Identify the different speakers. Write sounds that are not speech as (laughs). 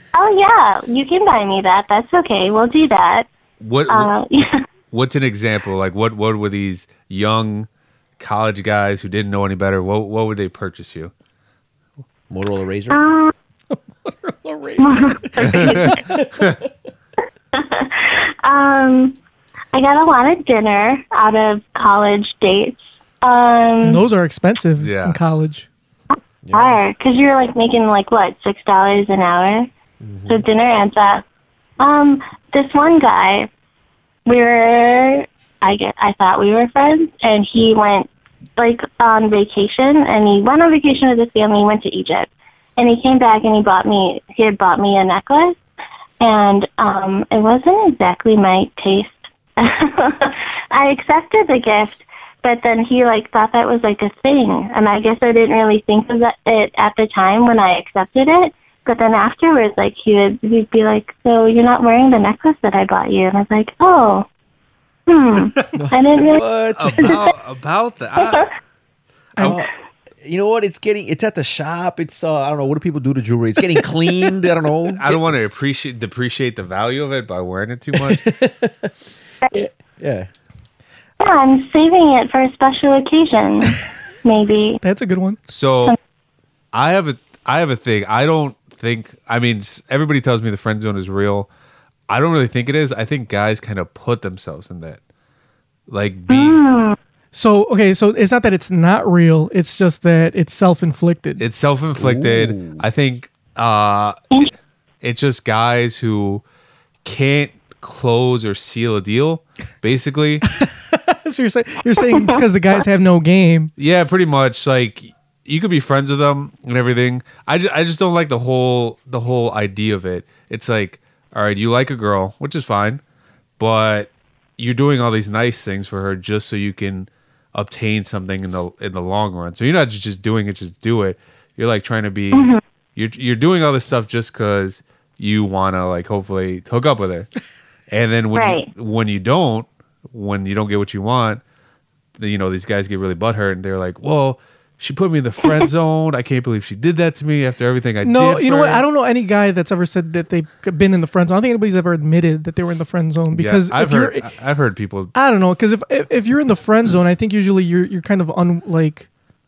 Speaker 1: oh, yeah, you can buy me that. That's okay. We'll do that.
Speaker 2: What
Speaker 1: Uh, (laughs) yeah.
Speaker 2: what's an example? Like what what were these young college guys who didn't know any better? What what would they purchase you?
Speaker 3: Motorola Razor.
Speaker 1: um, I got a lot of dinner out of college dates. Um,
Speaker 4: And those are expensive
Speaker 2: Yeah.
Speaker 4: in college.
Speaker 1: because you're like making like what six dollars an hour, so dinner adds up. Um, this one guy, we were, I get, I thought we were friends, and he went like on vacation, and he went on vacation with his family, he went to Egypt, and he came back and he bought me, he had bought me a necklace, and um, it wasn't exactly my taste. (laughs) I accepted the gift, but then he like thought that was like a thing, and I guess I didn't really think of that, it at the time when I accepted it. But then afterwards, like he would he'd be like, "So you're not wearing the necklace that I bought you?" And I was like, "Oh, hmm, I didn't really." (laughs)
Speaker 2: About about that. I-
Speaker 3: You know what? It's getting it's at the shop. It's uh I don't know what do people do to jewelry? It's getting cleaned. I
Speaker 4: (laughs)
Speaker 3: don't know.
Speaker 2: I don't want to appreciate depreciate the value of it by wearing it too much.
Speaker 3: Yeah.
Speaker 1: Yeah, I'm saving it for a
Speaker 2: (laughs)
Speaker 1: special occasion, maybe.
Speaker 4: That's a good one.
Speaker 2: So I have a I have a thing. I don't think I mean s- everybody tells me the friend zone is real. I don't really think it is. I think guys kind of put themselves in that. Like be
Speaker 4: So okay, so it's not that it's not real. It's just that it's self-inflicted.
Speaker 2: it's self-inflicted. I think uh it- it's just guys who can't close or seal a deal basically.
Speaker 4: (laughs) so you're saying you're saying it's because the guys have no game.
Speaker 2: Yeah, pretty much. Like you could be friends with them and everything. I just, I just don't like the whole the whole idea of it. It's like, all right, you like a girl, which is fine, but you're doing all these nice things for her just so you can obtain something in the in the long run. So you're not just doing it just do it. You're like trying to be you're you're doing all this stuff just cuz you want to like hopefully hook up with her. And then when
Speaker 1: Right.
Speaker 2: you, when you don't, when you don't get what you want, the- you know these guys get really butthurt and they're like, "Well, she put me in the friend zone. I can't believe she did that to me after everything I did."
Speaker 4: No, you know
Speaker 2: for
Speaker 4: what?
Speaker 2: her."
Speaker 4: I don't know any guy that's ever said that they've been in the friend zone. I don't think anybody's ever admitted that they were in the friend zone
Speaker 2: Yeah,
Speaker 4: because
Speaker 2: I've
Speaker 4: if you're-
Speaker 2: heard
Speaker 3: uh,
Speaker 2: I- I've heard people.
Speaker 4: I don't know because if, if if you're in the friend zone, I think usually you're you're kind of un like